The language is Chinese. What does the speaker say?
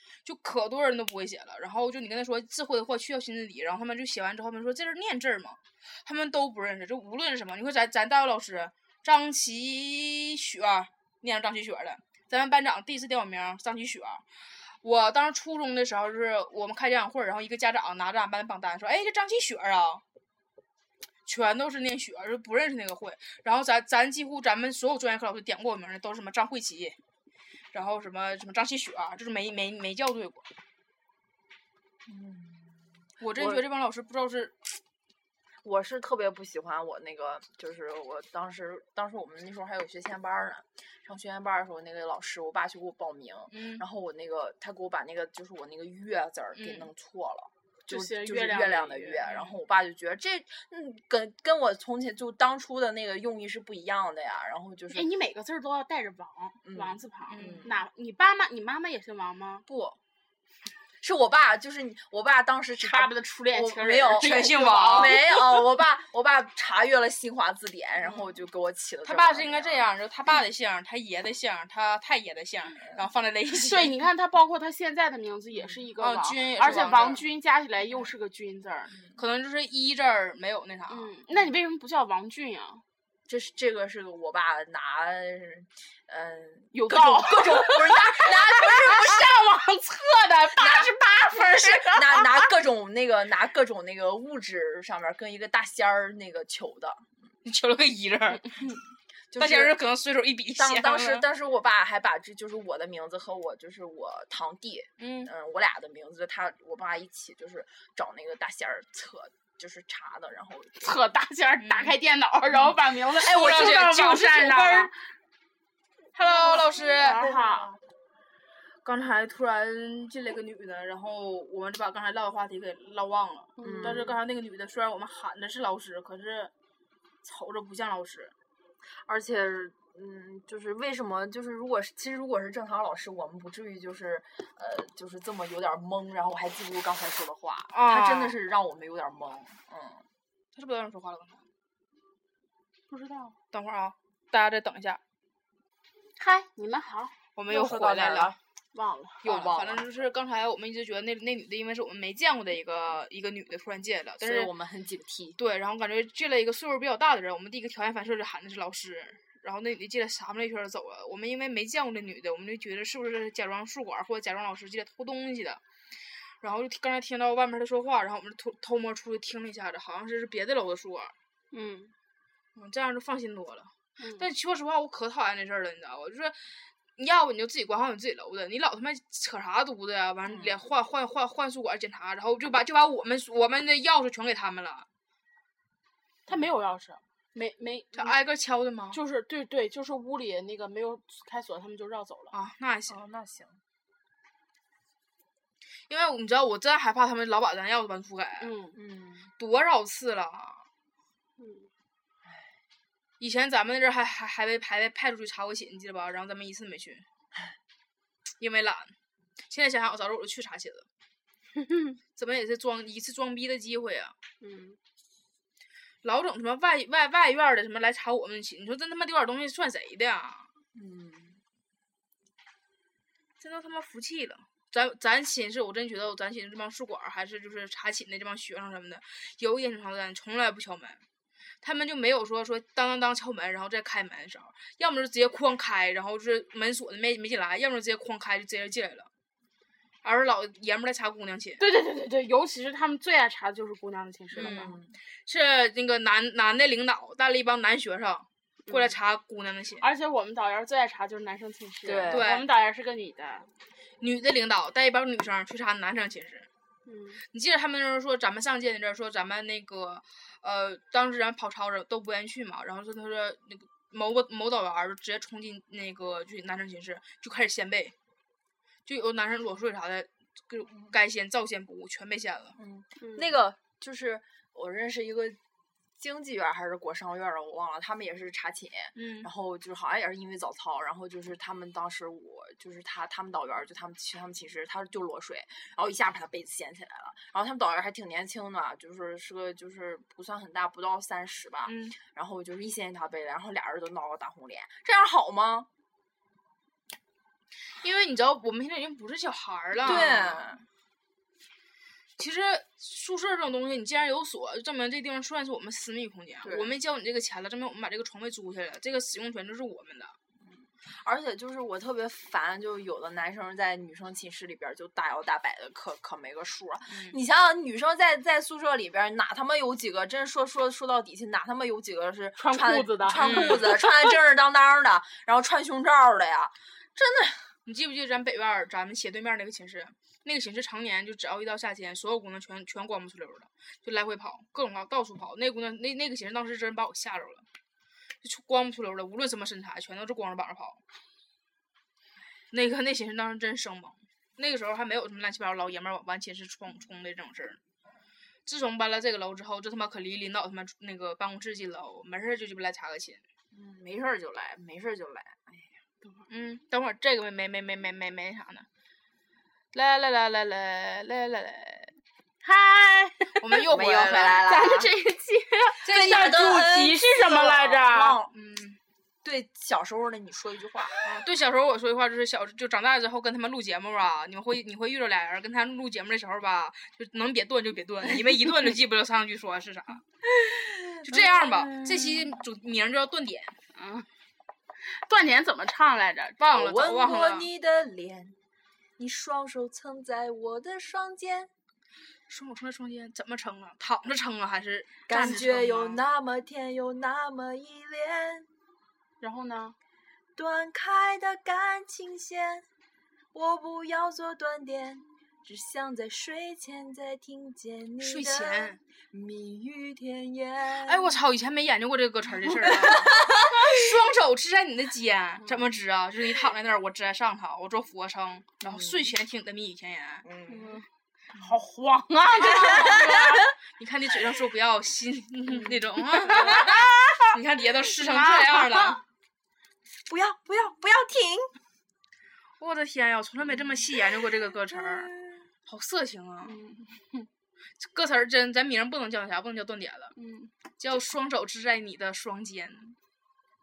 就可多人都不会写了，然后就你跟他说智慧的慧去掉心字底，然后他们就写完之后，他们说这是念字儿吗？他们都不认识，就无论是什么，你说咱咱大学老师张琪雪儿，念张琪雪儿的，咱们班长第一次点我名儿张琪雪儿。我当时初中的时候是我们开家长会儿，然后一个家长拿着俺班的榜单说：“哎，这张琪雪儿啊，全都是念雪儿，就不认识那个会。”然后咱咱几乎咱们所有专业课老师点过我名儿的都是什么张慧琪，然后什么什么张琪雪儿，啊就是没没没叫对过。我真我觉得这帮老师不知道是我是特别不喜欢我那个，就是我当时当时我们那时候还有学前班儿呢，上学前班儿的时候，那个老师我爸去给我报名，嗯然后我那个他给我把那个就是我那个月字儿给嗯弄错了。就就写就月是亮的亮的月月，然后我爸就觉得这，嗯，跟跟我从前就当初的那个用意是不一样的呀。然后就是哎，你每个字儿都要带着王，嗯王字旁。嗯哪？你爸妈，你妈妈也姓王吗？不，是我爸，就是你我爸当时只爸爸的初恋我情人没有这全个姓王王没有，我爸我爸查阅了新华字典，然后我就给我起了。他爸是应该这，啊样，就是他爸的姓儿，他爷的姓儿，他太爷的姓儿，然后放在了一 起。对，你看他，包括他现在的名字也是一个哦王，军也是而且王字王儿嗯军加起来又是个军字儿。可能就是一这儿没有那啥。嗯，那你为什么不叫王俊啊呀、这是这个是我爸拿，嗯，有各道 种各种不是拿上 网测的八十八分儿是拿拿拿各种那个拿各种那个物质上面跟一个大仙儿那个求的， 你求了个一字儿，就大家是人可能随手一啊笔当写当上时了，当时我爸还把这就是我的名字和我就是我堂弟，嗯，嗯，我俩的名字他我爸一起就是找那个大仙儿测就是查的，然后测大仙儿，打开电脑，然后把名字哎我输就到是网99站上分了儿。Hello，老师。晚上啊好。刚才突然进来个女的，然后我们就把刚才唠的话题给唠忘了。嗯但是刚才那个女的，虽然我们喊的是老师，可是瞅着不像老师。而且，嗯，就是为什么，就是如果是其实如果是正常老师，我们不至于就是，呃，就是这么有点儿懵，然后我还记不住刚才说的话，他真啊的是让我们有点儿懵，嗯，他是不是有人说话了？刚才，不知道。等会儿啊，大家再等一下，嗨，你们好，我们又说到回哪来儿了了。忘了。又啊忘反了正就是刚才我们一直觉得那那女的，因为是我们没见过的一个一个女的，突然进来了，但所是以我们很警惕，对，然后感觉进来一个岁数比较大的人，我们第一个条件反射就喊的是老师，然后那女的进来啥么一圈就走了。我们因为没见过这女的，我们就觉得是不是假装宿管或者假装老师进来偷东西的。然后就听刚才听到外面她说话，然后我们就偷偷摸出去听了一下子，好像是别的楼的宿管，嗯。嗯，这样就放心多了。嗯但说实话，我可讨厌这事儿了，你知道吧？就是，你要不你就自己管好你自己楼的，你老他妈扯啥犊子呀？完了嗯连换换换换宿管检查，然后就把就把我们我们的钥匙全给他们了，他没有钥匙，没没，嗯这挨个敲的吗？就是对对，就是屋里那个没有开锁，他们就绕走了。啊，那还行，哦，那行，因为你知道我真害怕他们老把咱钥匙搬出来，嗯嗯，多少次了。啊嗯，以前咱们那阵儿还还还被还被派出去查过寝，你记得吧？然后咱 们一次没去，因为懒。现在想想，我早知道我就去查寝了。怎么也是装一次装逼的机会啊！嗯，老整什么外外外院儿的什么来查我们寝，你说真他妈丢点东西算谁的呀？嗯，真都他妈服气了。咱咱寝室，我真觉得咱寝室这帮宿管儿还是就是查寝的这帮学生什么的，有一点正常单，从来不敲门。他们就没有说说当当当敲门，然后再开门的时候，要么就直接哐开，然后就是门锁的没没进来，要么就直接哐开就直接进来了。而是老爷们儿来查姑娘寝，对对对对对，尤其是他们最爱查的就是姑娘的寝室了吧？嗯是那个男男的领导带了一帮男学生过来查姑娘的寝，而且我们导员最爱查就是男生寝室，对对我们导员是个女的，女的领导带一帮女生去查男生寝室。嗯，你记得他们那时候说，咱们上届那阵儿说咱们那个，呃，当时咱跑操着都不愿意去嘛，然后说他说那个某个某导员儿就直接冲进那个去男生寝室就开始掀被，就有男生裸睡啥的，就该掀照掀不误，全被掀了。那个就是我认识一个经济院儿还是国商院儿的，我忘了，他们也是查寝，嗯然后就是好像也是因为早操，然后就是他们当时我就是他他们导员儿就他们去他们寝室，他就裸睡，然后一下把他被子掀起来了。然后他们导员儿还挺年轻的，就是是个就是不算很大，不到三十吧。嗯，然后就是一掀起他被子，然后俩人都闹个大红脸，这样好吗？因为你知道我们现在已经不是小孩儿了。对，其实宿舍这种东西，你既然有锁，就证明这地方算是我们私密空间。对我们交你这个钱了，证明我们把这个床位租下来了，这个使用权就是我们的。而且就是我特别烦，就有的男生在女生寝室里边儿就大摇大摆的，可可没个数儿。嗯你想想，女生在在宿舍里边儿，哪他妈有几个？真说说说到底去，哪他妈有几个是穿裤子的穿裤子的、穿的正正当当的，然后穿胸罩的呀？你记不记得咱北院儿咱们斜对面儿那个寝室？那个寝室常年就只要一到夏天，所有姑娘全全光不出溜儿了，就来回跑，各种跑，到处跑。那姑娘那那个寝室当时真把我吓着了，就光不出溜儿了，无论什么身材，全都是光着膀子跑。那个那寝室当时真生猛，那个时候还没有什么乱七八糟老爷们儿往往寝室冲冲的这种事儿。自从搬了这个楼之后，这他妈可离领导他妈那个办公室近了，我没事儿就鸡巴来查个寝。嗯，没事儿就来，没事儿就来。哎嗯，等会儿这个没没没没没没啥呢。来来来来来哎来来来，嗨， 我们又没回有来回了。来了咱们啊这一期 这下下都主 N 题是次什么了来着忘了嗯，对小时候的你说一句话，啊对，小时候我说一话就是小就长大之后跟他们录节目啊，你们会你会遇着俩人跟他录节目的时候吧，就能别顿就别顿，因为一顿就记不了上句说是啥。就这样吧，嗯这期主名儿叫顿点，断点怎么唱来着？忘了吻早忘过了。你的脸，你双手曾在我的双肩，双手撑在双肩怎么撑啊？躺着撑啊还是站感着觉撑有啊那么甜，有那么依恋。然后呢？断开的感情线，我不要做断点，只想在睡前再听见你睡的前蜜语甜言。哎，我操！以前没研究过这个歌词儿的事儿 啊。双手支在你的肩，怎么支啊？就是你躺在那儿，我支在上头，我做俯卧撑，然后睡前听你的蜜语甜言。嗯，嗯，好黄啊！你看你嘴上说不要， 心那种啊。嗯 你看别都湿成这样 了，不要不要不要停！我的天呀！我从来没这么细研究过这个歌词 儿，好色情啊！这歌词儿真，咱名儿不能叫那啥，不能叫断点了，嗯，叫双手支在你的双肩，